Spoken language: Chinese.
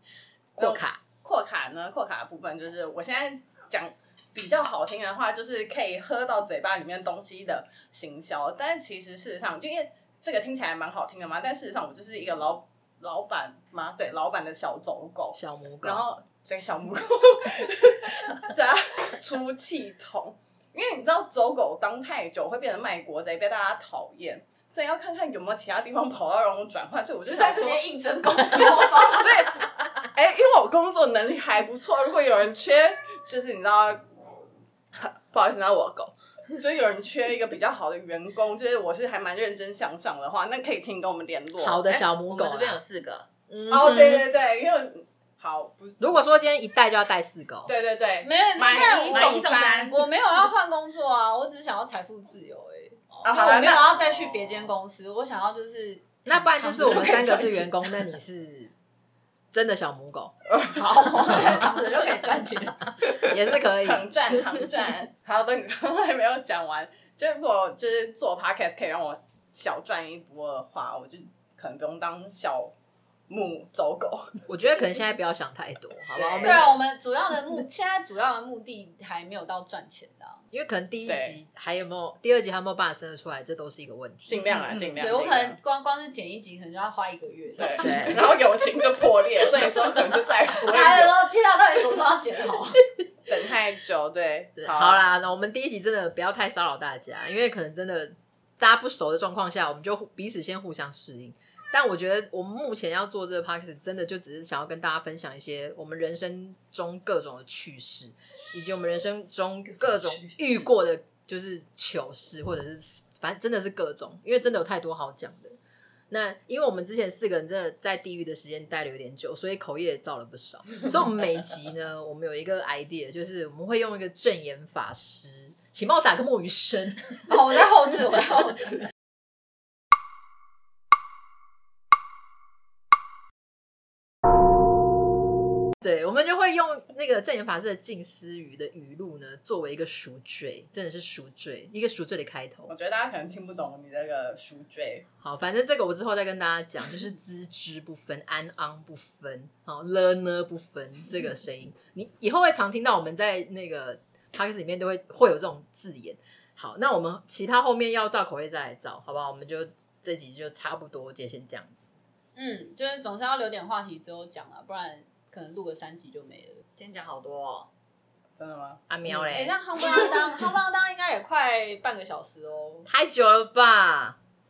过卡，扩卡呢？扩卡的部分就是我现在讲比较好听的话，就是可以喝到嘴巴里面东西的行销。但是其实事实上，就因为这个听起来蛮好听的嘛，但事实上我就是一个老老板嘛，对，老板的小走狗，小母狗。然后对小母狗加出气筒，因为你知道走狗当太久会变成卖国贼，被大家讨厌。所以要看看有没有其他地方跑道让我转换，所以我就想说，应征 工作吗？哎、因为我工作能力还不错，如果有人缺，就是你知道，不好意思，那我的狗，就是有人缺一个比较好的员工，就是我是还蛮认真向上的话，那可以请你跟我们联络。哎好的小母哎我狗们这边啦有。四个，嗯哦，对对对，因为好不，如果说今天一带就要带四哦狗，对对对， 没有，买那一我买一送三，我没有要换工作啊，我只是想要财富自由哎、欸。啊就好我了，没有要那再去别间公司，我想要就是那不然就是我们三个是员工，那你是真的小母狗 好，躺着就可以赚钱。也是可以。躺赚躺赚。好的，你 刚才没有讲完，就如果就是做 podcast 可以让我小赚一波的话，我就可能不用当小母走狗。 我觉得可能现在不要想太多，好吧？我 对们啊，我们主要的目现在主要的目的还没有到赚钱的啊、因为可能第一对集还有没有，第二集还有没有办法生得出来，这都是一个问题。尽量啊，尽嗯量。对我尽可量能光光是剪一集，可能就要花一个月。 对，然后友情就破裂，所以之后可能就再也不会大家有都听到到底什么时候要剪好？啊等太 久，对对，，好啊好，啦，那我们第一集真的不要太骚扰大家，因为可能真的大家不熟的状况下，我们就互彼此先互相适应。但我觉得我们目前要做这个 p o d c a s t 真的就只是想要跟大家分享一些我们人生中各种的趣事，以及我们人生中各种遇过的就是糗事，或者是反正真的是各种，因为真的有太多好讲的。那因为我们之前四个人真的在地狱的时间待的有点久，所以口业也造了不少。 所以我们每集呢，我们有一个 idea，就是我们会用一个正言法师，请帮我打个木鱼声。哦，我在后置，我在后置。 对，我们就会用那个正言法师的近思语的语录呢，作为一个赎罪，真的是赎罪，一个赎罪的开头我。觉得大家可能听不懂你这个书追，好，反正这个我之后再跟大家讲，就是资质不分，安昂不分，好了呢不分这个声音，你以后会常听到我们在那个 p o d c a s t 里面都会会有这种字眼。好，那我们其他后面要造口味再来造，好不好？我们就这集就差不多，就先这样子。嗯，就是总是要留点话题之后讲啊了，不然可能录个三集就没了。今天讲好多哦，真的吗？阿喵哎、嘞，那夯不啷当，夯不啷当应该也快半个小时哦。太久了吧？